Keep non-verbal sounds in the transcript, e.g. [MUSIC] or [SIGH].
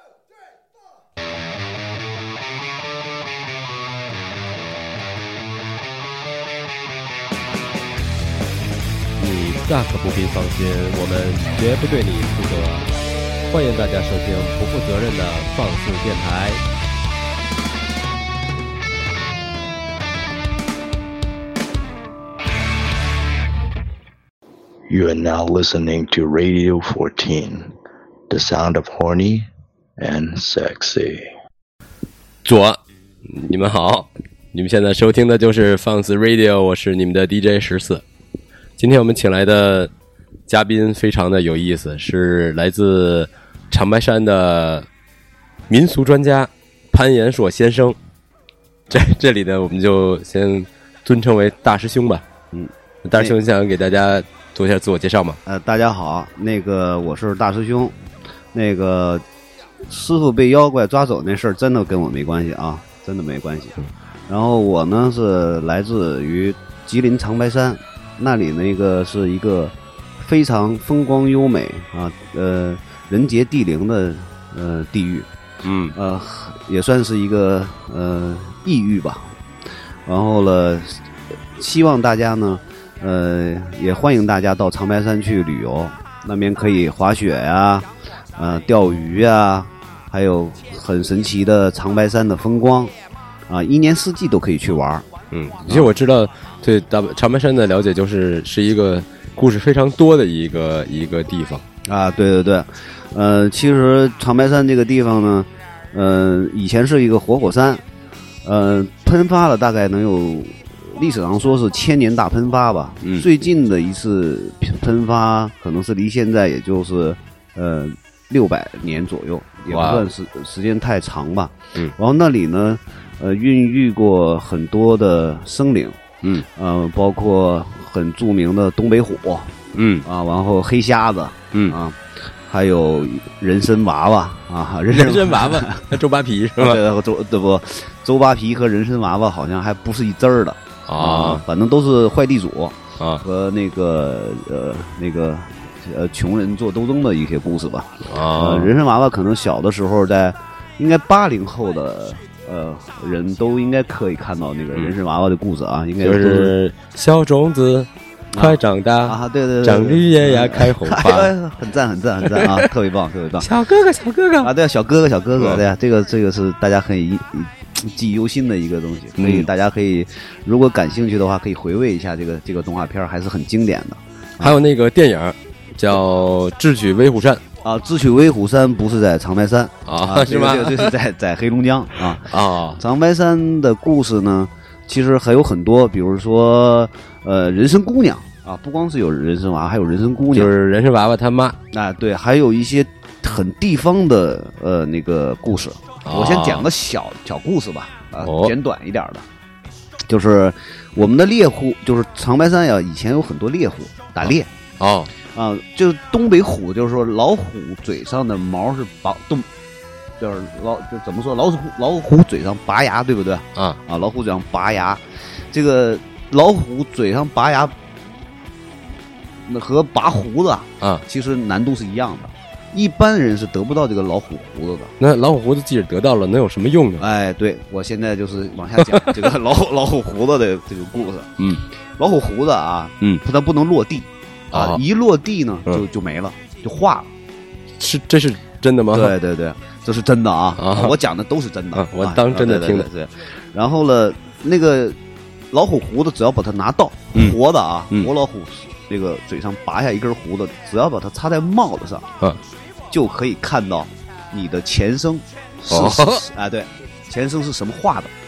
那可不必放心，我们绝不对你负责。欢迎大家收听不负责任的放肆电台。 You are now listening to Radio 14, the sound of horny and sexy. 左，你们好，你们现在收听的就是放肆 Radio，我是你们的 DJ 十四。今天我们请来的嘉宾非常的有意思，是来自长白山的民俗专家潘延硕先生。这 [LAUGHS] 这里呢，我们就先尊称为大师兄吧。嗯，大师兄想给大家做一下自我介绍嘛？呃，大家好，那个我是大师兄，那个师傅被妖怪抓走那事儿真的跟我没关系啊，真的没关系。然后我呢是来自于吉林长白山，那里那个是一个非常风光优美啊，呃，人杰地灵的呃地域，嗯，呃，也算是一个呃抑郁吧。然后呢，希望大家呢，呃，也欢迎大家到长白山去旅游，那边可以滑雪呀、呃，钓鱼呀、还有很神奇的长白山的风光，啊、一年四季都可以去玩儿。嗯，其实我知道对大长白山的了解，就是是一个故事非常多的一个一个地方。啊，对对对，呃，其实长白山这个地方呢，呃，以前是一个活火山，呃，喷发了大概能有历史上说是千年大喷发吧。嗯最近的一次喷发可能是离现在也就是呃六百年左右，也不哇哦算时时间太长吧。嗯，然后那里呢，呃，孕育过很多的生灵，嗯呃，包括很著名的东北虎嗯啊，然后黑瞎子。嗯，啊，还有人参娃娃啊，人参人参娃娃、周扒皮是吧？对和周对不，周扒皮和人参娃娃好像还不是一支儿的啊反正都是坏地主啊和那个呃那个呃穷人做斗争的一些故事吧。呃，啊！人参娃娃可能小的时候在应该八零后的。呃，人都应该可以看到那个人参娃娃的故事啊，应该嗯就都是小种子快长大，啊，对对对，长绿叶呀，嗯开红哎花。呦 [LAUGHS] 很赞很赞很赞啊，特别棒特别棒。小哥哥，小哥哥， [LAUGHS] 啊，对啊，小哥哥，小哥哥，嗯对啊，这个这个是大家很一一记忆犹新的一个东西，所以嗯大家可以如果感兴趣的话，可以回味一下这个这个动画片儿，还是很经典的还有那个电影叫《智取威虎山啊。智取威虎山不是在长白山》啊， [LAUGHS] 是这吗个？这个这是在在黑龙江啊。啊，长白山的故事呢，其实还有很多，比如说呃，人参姑娘啊，不光是有人参娃，还有人参姑就娘是人参娃娃他妈。啊，对，还有一些很地方的呃那个故事。啊我先讲个个小小故事吧，啊哦，简短一点的，就是我们的猎户，就是长白山呀，以前有很多猎户打猎哦，啊，就是东北虎，就是说老虎嘴上的毛是拔动，就是老就怎么说，老虎老虎嘴上拔牙，对不对？啊啊，老虎嘴上拔牙，这个老虎嘴上拔牙，那和拔胡子啊，其实难度是一样的，一般人是得不到这个老虎胡子的。那老虎胡子即使得到了，能有什么用呢？哎，对，我现在就是往下讲这个老虎老虎胡子的这个故事。嗯，老虎胡子啊，嗯，它不能落地啊啊，一落地呢嗯就就没了，就化了。是这是真的吗？对对对，这是真的啊啊，我讲的都是真的哎啊，我当真的听的的。对对对然后呢，那个老虎胡子只要把它拿到嗯活的啊嗯，活老虎那个嘴上拔下一根胡子，只要把它插在帽子上啊，就可以看到你的前生是哦是啊，对，前生是什么画的。